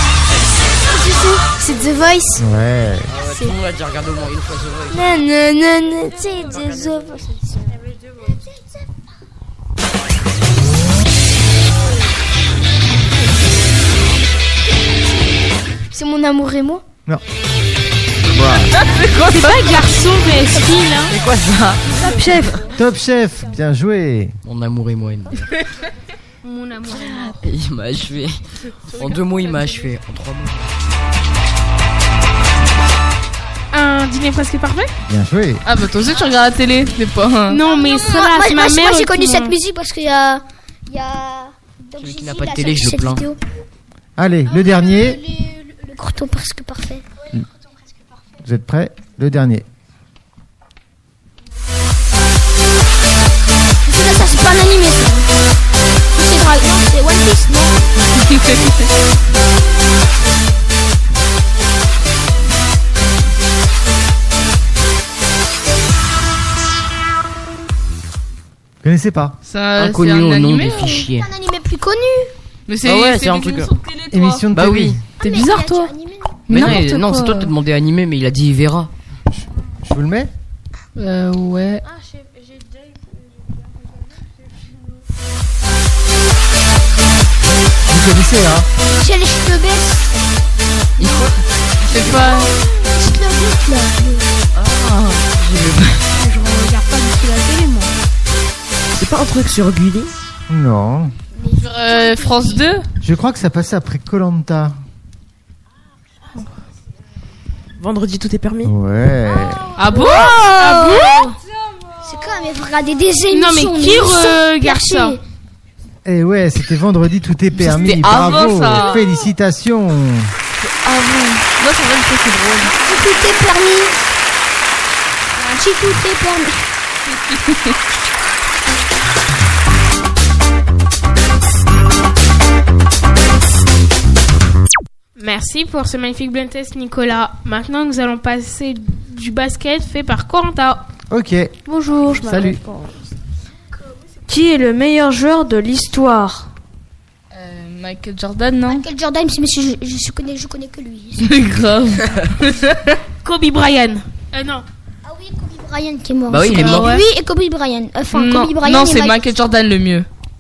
C'est The Voice. Ouais. Ah Tout le monde a déjà regardé au moins une fois ce Nan, nan, nan, nan, c'est The Voice. C'est mon amour et moi. C'est pas garçon, mais fille, hein. C'est quoi Ah, ça Top chef, bien joué. Mon amour et moi. Mon amour. Il m'a achevé. En deux mots, il m'a achevé. En trois mots. Un dîner presque parfait Bien joué. Ah bah toi aussi tu regardes la télé, t'es pas un... Non, mais ça, Moi, c'est moi, ma mère. moi, j'ai connu qui- cette musique parce qu'il y a. Il y a. donc Celui qui Gigi, n'a pas de il a télé, je sorti le cette plains. vidéo. Allez, le dernier. Le, le croton presque parfait. Vous êtes prêts Le dernier. Ça, ça c'est pas un animé. ça. C'est Dragon, c'est One Piece, non Vous connaissez pas Ça, C'est Inconnu un au nom animé du hein. fichier. C'est un animé plus connu. Mais c'est Ah ouais, c'est des un truc- émissions de télé, toi. Émission de Bah télé. Ah, oui. T'es bizarre toi Mais non, N'importe non, quoi. c'est toi qui t'as demandé animé, mais il a dit Vera. Je vous le mets Euh ouais. Ah, Vous connaissez, hein J'ai les cheveux bêtes. C'est pas... Je te le dis, là. Je regarde pas du tout la télé, moi. C'est pas un truc sur Gulli Non. Sur euh, France 2 Je crois que ça passait après Colanta. Vendredi tout est permis. Ouais. Ah bon Ah bon C'est quand même regarder des émissions. Non, mais qui des regarde perchées. ça Et Eh ouais, c'était vendredi, tout est permis. c'était Bravo. avant, ça. Félicitations. Moi c'est vrai que c'est drôle. Si tout est permis. Si tout est permis. Merci pour ce magnifique blind test, Nicolas. Maintenant, nous allons passer du basket fait par Corentin. Ok. Bonjour, je m'appelle Salut. Corentin. Qui est le meilleur joueur de l'histoire Michael Jordan, non Michael Jordan, mais je, je, je connais, je connais que lui. Grave. Kobe Bryant. Euh, non. Ah Kobe Bryant qui est mort. Bah oui, il est Kobe- mort. Lui et Kobe Bryant. Enfin, non, Kobe Bryant. non, et c'est Mike- Michael Jordan le mieux.